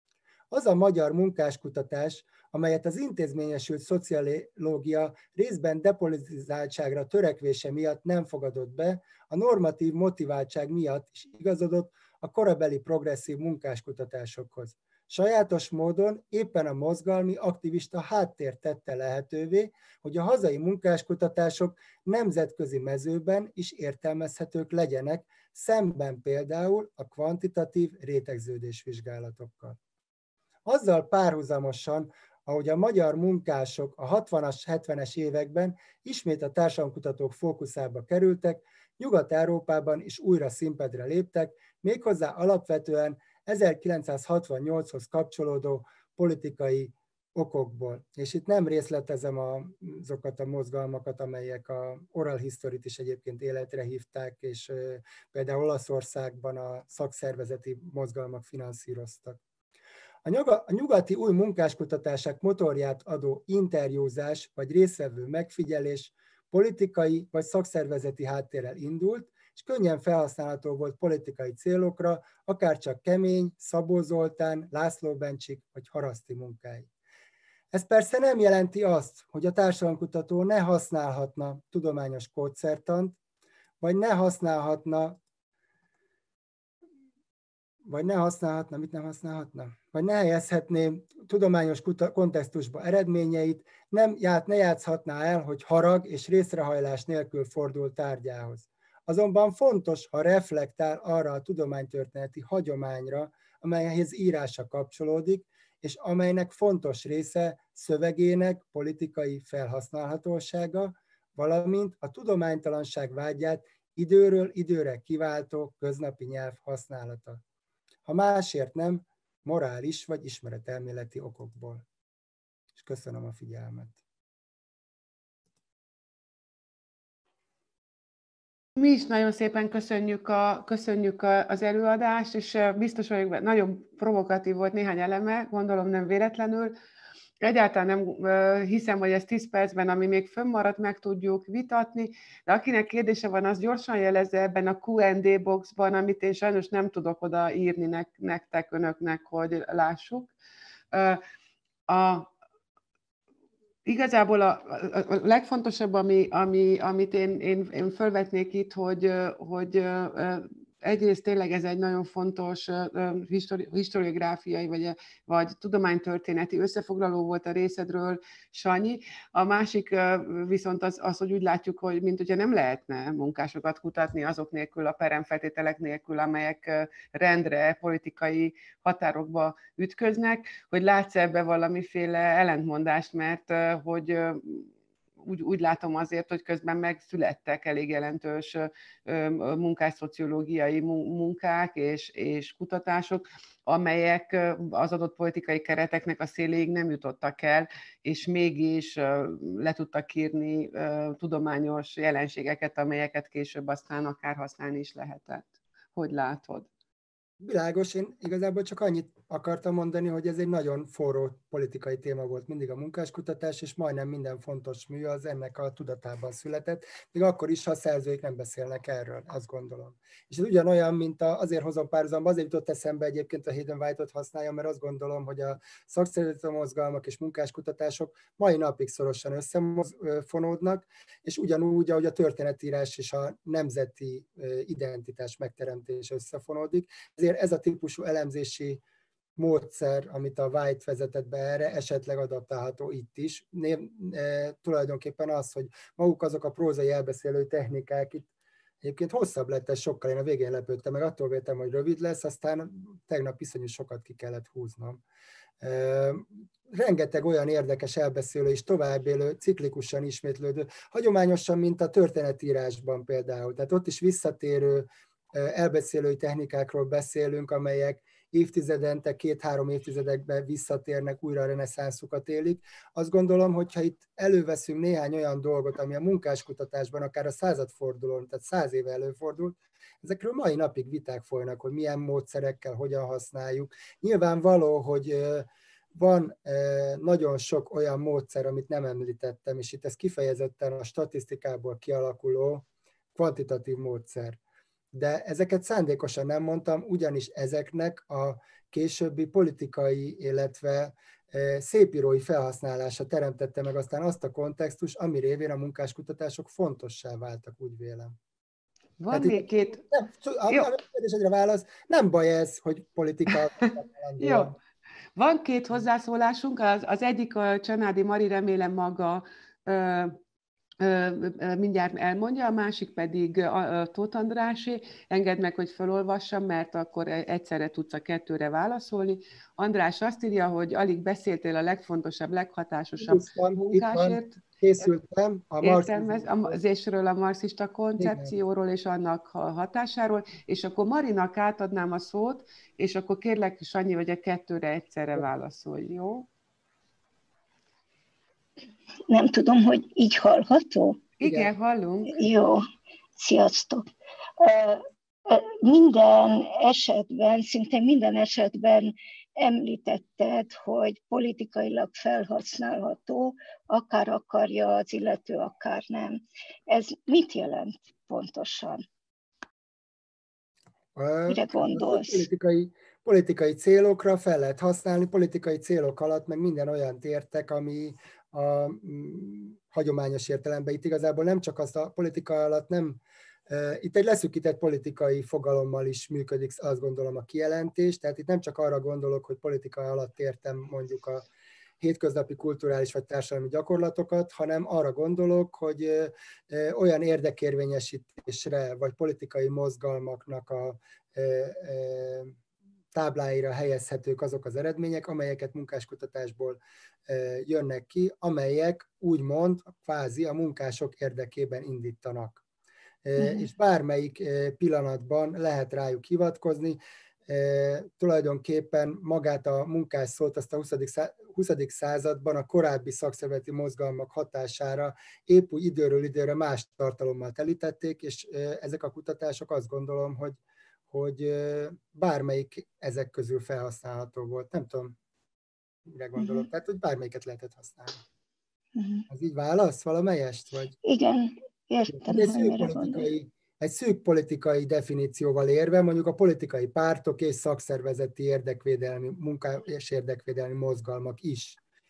Az a magyar munkáskutatás, amelyet az intézményesült szociológia részben depolitizáltságra törekvése miatt nem fogadott be, a normatív motiváltság miatt is igazodott a korabeli progresszív munkáskutatásokhoz. Sajátos módon éppen a mozgalmi aktivista háttér tette lehetővé, hogy a hazai munkáskutatások nemzetközi mezőben is értelmezhetők legyenek, szemben például a kvantitatív rétegződés vizsgálatokkal. Azzal párhuzamosan, ahogy a magyar munkások a 60-as, 70-es években ismét a társadalomkutatók fókuszába kerültek, Nyugat-Európában is újra színpadra léptek, méghozzá alapvetően 1968-hoz kapcsolódó politikai okokból. És itt nem részletezem azokat a mozgalmakat, amelyek a oral history is egyébként életre hívták, és például Olaszországban a szakszervezeti mozgalmak finanszíroztak. A nyugati új munkáskutatások motorját adó interjúzás vagy részvevő megfigyelés politikai vagy szakszervezeti háttérrel indult, és könnyen felhasználható volt politikai célokra, akár csak Kemény, Szabó Zoltán, László Bencsik vagy Haraszti munkái. Ez persze nem jelenti azt, hogy a társadalomkutató ne használhatna tudományos kódszertant, vagy ne használhatna vagy ne használhatna, mit nem használhatna? Vagy ne helyezhetné tudományos kontextusba eredményeit, nem, ját, ne játszhatná el, hogy harag és részrehajlás nélkül fordul tárgyához. Azonban fontos, ha reflektál arra a tudománytörténeti hagyományra, amelyhez írása kapcsolódik, és amelynek fontos része szövegének politikai felhasználhatósága, valamint a tudománytalanság vágyát időről időre kiváltó köznapi nyelv használata ha másért nem, morális vagy ismeretelméleti okokból. És köszönöm a figyelmet. Mi is nagyon szépen köszönjük, a, köszönjük az előadást, és biztos vagyok, nagyon provokatív volt néhány eleme, gondolom nem véletlenül. Egyáltalán nem hiszem, hogy ez 10 percben, ami még fönnmaradt, meg tudjuk vitatni, de akinek kérdése van, az gyorsan jelezze ebben a Q&D boxban, amit én sajnos nem tudok oda írni nektek, önöknek, hogy lássuk. A, igazából a, a legfontosabb, ami, ami, amit én, én, én felvetnék itt, hogy, hogy egyrészt tényleg ez egy nagyon fontos histori- historiográfiai vagy, vagy tudománytörténeti összefoglaló volt a részedről, Sanyi. A másik viszont az, az, hogy úgy látjuk, hogy mint hogyha nem lehetne munkásokat kutatni azok nélkül, a peremfeltételek nélkül, amelyek rendre, politikai határokba ütköznek, hogy látsz ebbe valamiféle ellentmondást, mert hogy úgy, úgy látom azért, hogy közben megszülettek elég jelentős munkásszociológiai munkák és, és kutatások, amelyek az adott politikai kereteknek a széléig nem jutottak el, és mégis le tudtak írni tudományos jelenségeket, amelyeket később aztán akár használni is lehetett. Hogy látod? Világos, én igazából csak annyit akartam mondani, hogy ez egy nagyon forró politikai téma volt mindig a munkáskutatás, és majdnem minden fontos mű az ennek a tudatában született, még akkor is, ha a szerzőik nem beszélnek erről, azt gondolom. És ez ugyanolyan, mint a, azért hozom párhuzamba, azért jutott eszembe egyébként a Hayden White-ot használjam, mert azt gondolom, hogy a szakszervezeti mozgalmak és munkáskutatások mai napig szorosan összefonódnak, és ugyanúgy, ahogy a történetírás és a nemzeti identitás megteremtés összefonódik. Ezért ez a típusú elemzési módszer, amit a White vezetett be erre, esetleg adaptálható itt is. Név, e, tulajdonképpen az, hogy maguk azok a prózai elbeszélő technikák itt Egyébként hosszabb lett ez sokkal, én a végén lepődtem, meg attól véltem, hogy rövid lesz, aztán tegnap iszonyú sokat ki kellett húznom. rengeteg olyan érdekes elbeszélő és továbbélő, ciklikusan ismétlődő, hagyományosan, mint a történetírásban például. Tehát ott is visszatérő elbeszélői technikákról beszélünk, amelyek évtizedente, két-három évtizedekbe visszatérnek, újra a reneszánszukat élik. Azt gondolom, hogyha itt előveszünk néhány olyan dolgot, ami a munkáskutatásban akár a századfordulón, tehát száz éve előfordult, ezekről mai napig viták folynak, hogy milyen módszerekkel, hogyan használjuk. Nyilvánvaló, hogy van nagyon sok olyan módszer, amit nem említettem, és itt ez kifejezetten a statisztikából kialakuló kvantitatív módszer de ezeket szándékosan nem mondtam, ugyanis ezeknek a későbbi politikai, illetve e, szépírói felhasználása teremtette meg aztán azt a kontextus, ami révén a munkáskutatások fontossá váltak, úgy vélem. Van hát még két... Nem, a, a kérdésedre válasz, nem baj ez, hogy politika... Jó. Van két hozzászólásunk, az, az egyik a Csanádi Mari, remélem maga mindjárt elmondja, a másik pedig a Tóth Andrásé. Engedd meg, hogy felolvassam, mert akkor e, egyszerre tudsz a kettőre válaszolni. András azt írja, hogy alig beszéltél a legfontosabb, leghatásosabb van, munkásért. Készültem a értelmezésről, a marxista koncepcióról Igen. és annak hatásáról, és akkor Marinak átadnám a szót, és akkor kérlek, Sanyi, hogy a kettőre egyszerre válaszolj, jó? Nem tudom, hogy így hallható? Igen, hallunk. Jó, sziasztok. Minden esetben, szinte minden esetben említetted, hogy politikailag felhasználható, akár akarja az illető, akár nem. Ez mit jelent pontosan? Mire gondolsz? Politikai, politikai célokra fel lehet használni, politikai célok alatt meg minden olyan értek, ami, a mm, hagyományos értelemben. Itt igazából nem csak az a politika alatt nem, e, itt egy leszűkített politikai fogalommal is működik, azt gondolom a kijelentés, tehát itt nem csak arra gondolok, hogy politika alatt értem mondjuk a hétköznapi kulturális vagy társadalmi gyakorlatokat, hanem arra gondolok, hogy e, e, olyan érdekérvényesítésre vagy politikai mozgalmaknak a tábláira helyezhetők azok az eredmények, amelyeket munkáskutatásból jönnek ki, amelyek úgymond kvázi a munkások érdekében indítanak. Mm. És bármelyik pillanatban lehet rájuk hivatkozni, tulajdonképpen magát a munkás szót azt a 20. században a korábbi szakszervezeti mozgalmak hatására épp úgy időről időre más tartalommal telítették, és ezek a kutatások azt gondolom, hogy, hogy bármelyik ezek közül felhasználható volt. Nem tudom, mire gondolok. Uh-huh. Tehát, hogy bármelyiket lehetett használni. Uh-huh. Az így válasz valamelyest? Vagy? Igen, értem. Egy szűk, politikai, egy szűk politikai definícióval érve, mondjuk a politikai pártok és szakszervezeti érdekvédelmi, munka és érdekvédelmi mozgalmak is